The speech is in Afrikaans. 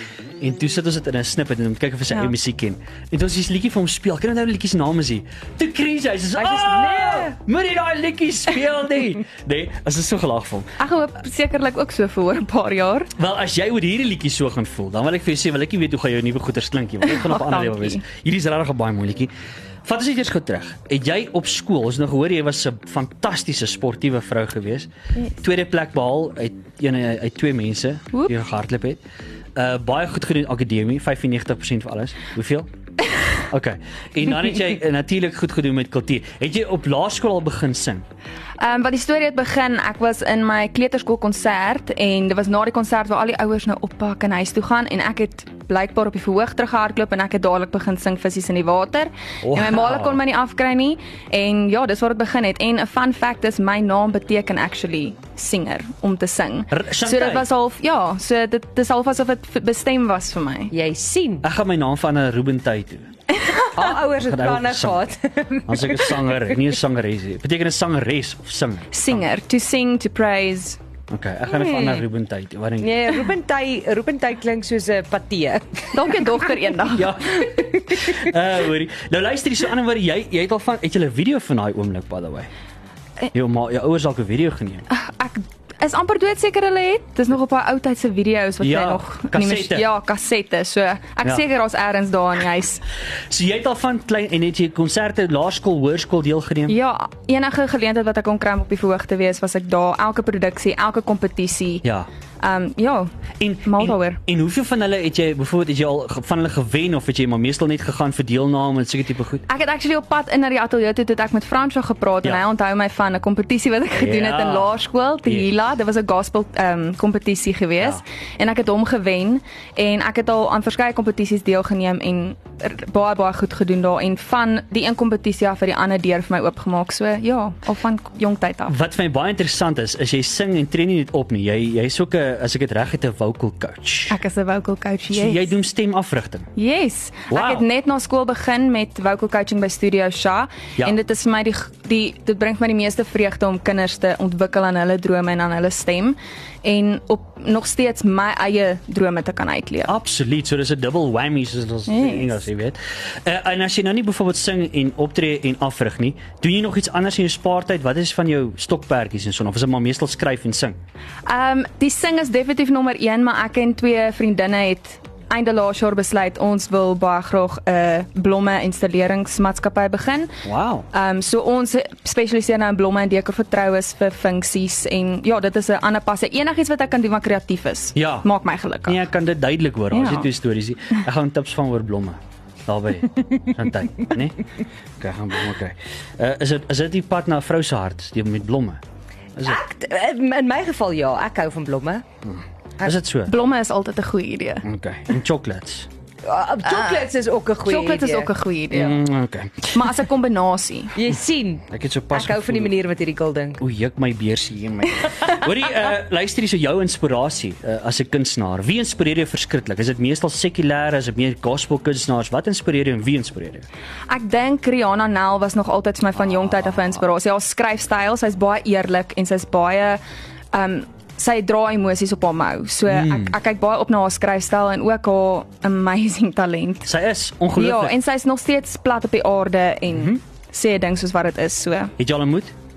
En toe sit ons dit in 'n snippet en om te kyk of hy sy Ja. eie musiek ken. En toe ons hierdie liedjie vir hom speel. Kan jy nou die liedjie se naam is hier? Toe krees hy, hy sê, Hy sê, "Nee, moet jy daai liedjie speel nie." nee, as is so gelag vir hom. Ek hoop sekerlik ook so vir oor 'n paar jaar. Wel, as jy oor hierdie liedjie so gaan voel, dan wil ek vir jou sê, wil ek nie weet hoe gaan jou nuwe goeters klink nie, want dit gaan op 'n Ag, ander level wees. dankie. Hierdie is regtig 'n baie mooi liedjie. Vat ons net eers gou terug. Het jy op skool, ons het nou gehoor jy was 'n fantastiese sportiewe vrou gewees. Ja. Yes. Tweede plek behaal uit een uit twee mense Woep. Eh, wat gehardloop het. Uh baie goed gedoen in akademie, 95% vir alles. Hoeveel? Okay. En dan het jy natuurlik goed gedoen met kultuur. Het jy op laerskool al begin sing? Ehm wat die storie het begin, ek was in my kleuterskool konsert en dit was na die konsert waar al die ouers nou oppak en huis toe gaan en ek het blykbaar op die verhoog teruggehardloop en ek het dadelik begin sing visse in die water. Wow. En my ma kon my nie afkry nie en ja, dis waar dit begin het. En 'n fun fact is my naam beteken actually singer om te sing. R- So Shantai. dit was half ja, so dit dis half asof dit v- bestem was vir my. Jy sien, Ek gaan my naam van 'n Ruben Tyd toe. haar ouers het Gaan hy ook planne sing? gehad. Dan sê ek 'n sanger, nie 'n sangeres nie. Beteken 'n sangeres of singer. Singer, to sing, to praise. Okay, ek gaan dit van 'n Ruben Tyd toe. Wat dink jy? Nee, Rubenty, Rubenty klink soos 'n patee. Dalk 'n dogter eendag. Ja. Eh, hoorie. Nou luister hier so aan oor jy jy het al van het jy 'n video van daai oomblik by the way. Eh. Jou ma, jou ouers dalk 'n video geneem. Ek is amper doodseker hulle het. Dis nog op haar ou tyd se video's wat Ja, jy nog kassette. ja, kassette. So ek Ja. ja. seker daar's ergens daar in die huis. So jy het al van klein en het jy konserte, laerskool, hoërskool deelgeneem? Ja, enige geleentheid wat ek kon kry om op die verhoog te wees, was ek daar. Elke produksie, elke kompetisie. Ja. Ehm um, ja. En Mal en, daaroor. en hoeveel van hulle het jy byvoorbeeld het jy al ge- van hulle gewen of het jy maar meestal net gegaan vir deelname en seker tipe goed? Ek het actually op pad in na die ateljee toe toe het ek met Fransjo gepraat Ja. en hy onthou my van 'n kompetisie wat ek gedoen Ja. het in laerskool, die Yes. Hila. Dit was 'n gospel ehm um, kompetisie gewees Ja. en ek het hom gewen en ek het al aan verskeie kompetisies deelgeneem en r- baie baie goed gedoen daar en van die een kompetisie af vir die ander deur vir my oopgemaak. So ja, al van k- jong tyd af. Wat vir my baie interessant is, is jy sing en train nie net op nie. Jy jy's ook 'n as ek dit reg het 'n vocal coach. Ek is 'n vocal coach. So Yes. jy doen stemafrigting. Yes. Wow. Ek het net na skool begin met vocal coaching by Studio Sha Ja. ja. en dit is vir my die die dit bring vir my die meeste vreugde om kinders te ontwikkel aan hulle drome en aan hulle stem en op nog steeds my eie drome te kan uitleef. Absoluut. So dis 'n dubbel whammy soos ons yes. in Yes. Engels, jy weet. Uh, en as jy nou nie byvoorbeeld sing en optree en afrig nie, doen jy nog iets anders in jou spaartyd? Wat is van jou stokperdjies en so of is dit maar meestal skryf en sing? Ehm um, die sing is definitief nommer 1, maar ek en twee vriendinne het einde laas jaar besluit ons wil baie graag 'n blomme installeringsmaatskappy begin. Wow. Ehm um, so ons spesialiseer nou in blomme en deke vir troues vir funksies en ja, dit is 'n ander passe. Enigiets wat ek kan doen wat kreatief is, Ja. maak my gelukkig. Nee, ek kan dit duidelik hoor. Daar's Ja. ja. twee stories hier. Ek gaan tips van oor blomme. Daarby. Santai, né? Okay, gaan blomme kry. Uh, is dit is dit die pad na vrou se hart die met blomme? Is dit In my geval ja, ek hou van blomme. is dit so? Blomme is altyd 'n goeie idee. Okay. En chocolates. Uh, Chocolates is ook 'n goeie. Sjokolade is idee. ook 'n goeie idee, mm. Mm, okay. maar as 'n kombinasie. Jy sien, Ek het so pas ek hou van die manier wat hierdie girl dink. O, juk my beursie hier my. Hoorie, uh, luister hierso jou inspirasie uh, as 'n kunstenaar. Wie inspireer jou verskriklik? Is dit meestal sekulêr, is dit meer gospel kunstenaars? Wat inspireer jou en wie inspireer jou? Ek dink Rihanna Nel was nog altyd vir my van jong tyd af 'n inspirasie. Haar skryfstyl, sy's baie eerlik en sy's baie um sy dra emosies op haar mou. So mm. ek ek kyk baie op na haar skryfstyl en ook haar amazing talent. Sy is ongelooflik. Ja, en sy's nog steeds plat op die aarde en mm -hmm. sê ding soos wat dit is. So, het jy al ontmoet?